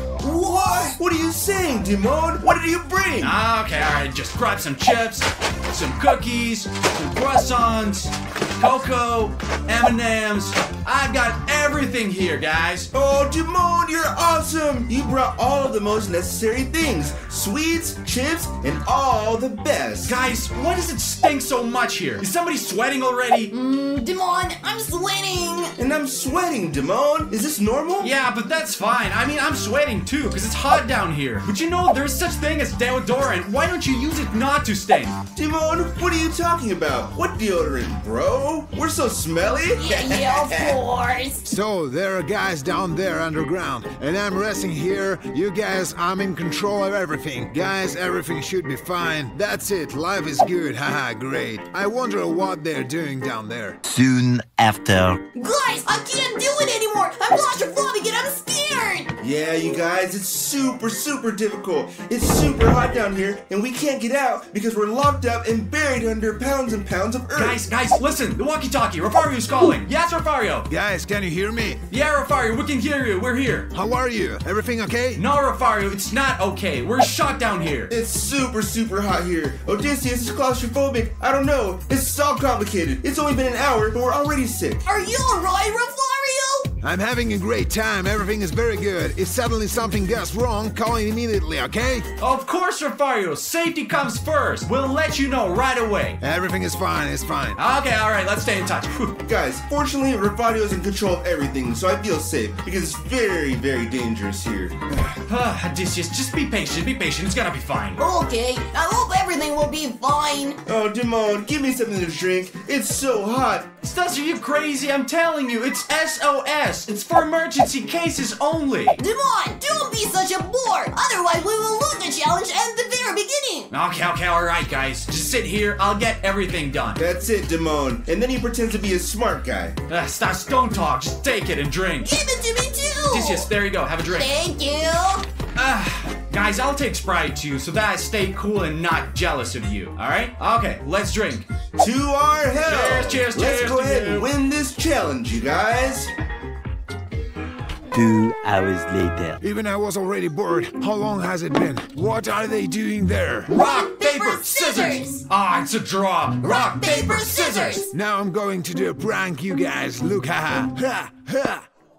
What? What are you saying, Dimon? What did you bring? Ah, okay, alright, just grab some chips, some cookies, some croissants, cocoa, M&Ms. I've got everything here, guys. Oh, Dimon, you're awesome! You brought all of the most necessary things sweets, chips, and all the best. Guys, why does it stink so much here? Is somebody sweating already? Mm, Demon, I'm sweating. And I'm sweating, Dimon. Is this normal? Yeah, but that's fine. I mean, I'm sweating too, because it's hot down here. But you know, there's such thing as deodorant. Why don't you use it not to stink? Dimon, what are you talking about? What deodorant, bro? We're so smelly. Yeah, yeah, of course. So, there are guys down there underground, and I'm resting here. You guys, I'm in control of everything. Guys, everything should be fine. That's it, life is good, haha, great. I wonder what they're doing down there. Soon after. Guys, I can't do it anymore. I'm claustrophobic and I'm scared. Yeah, you guys, it's super, super difficult. It's super hot down here, and we can't get out because we're locked up and buried under pounds and pounds of earth. Guys, guys, listen, the walkie-talkie, Rafario's calling. Yes, Rafario. Guys, can you hear me? Yeah, Rafario, we can hear you. We're here. How are you? Everything okay? No, Rafario, it's not okay. We're shot down here. It's super, super hot here. Odysseus is claustrophobic. I don't know. It's all complicated. It's only been an hour, but we're already sick. Are you alright, Rafario? I'm having a great time. Everything is very good. If suddenly something goes wrong, call me immediately, okay? Of course, Rafario. Safety comes first. We'll let you know right away. Everything is fine. It's fine. Okay, all right. Let's stay in touch. Guys, fortunately, Rafadio is in control of everything, so I feel safe because it's very, very dangerous here. Ah, Odysseus, just be patient. Be patient. It's gonna be fine. Okay, I hope everything will be fine. Oh, Dimon, give me something to drink. It's so hot. Stas, are you crazy? I'm telling you, it's SOS. It's for emergency cases only. Demon, don't be such a bore. Otherwise, we will lose the challenge at the very beginning. Okay, okay, all right, guys. Just sit here. I'll get everything done. That's it, Dimon. And then he pretends to be a smart guy. Uh, Stas, don't talk. Just take it and drink. Give it to me too. Odysseus, there you go. Have a drink. Thank you. Ah, guys, I'll take Sprite too, so that I stay cool and not jealous of you. All right? Okay, let's drink. To our hell! Cheers, cheers, Let's cheers go to ahead you. and win this challenge, you guys. Two hours later. Even I was already bored. How long has it been? What are they doing there? Rock, paper, paper, scissors. scissors. Ah, it's a draw. Rock, paper, scissors. Now I'm going to do a prank, you guys. Look, haha. Ha, ha.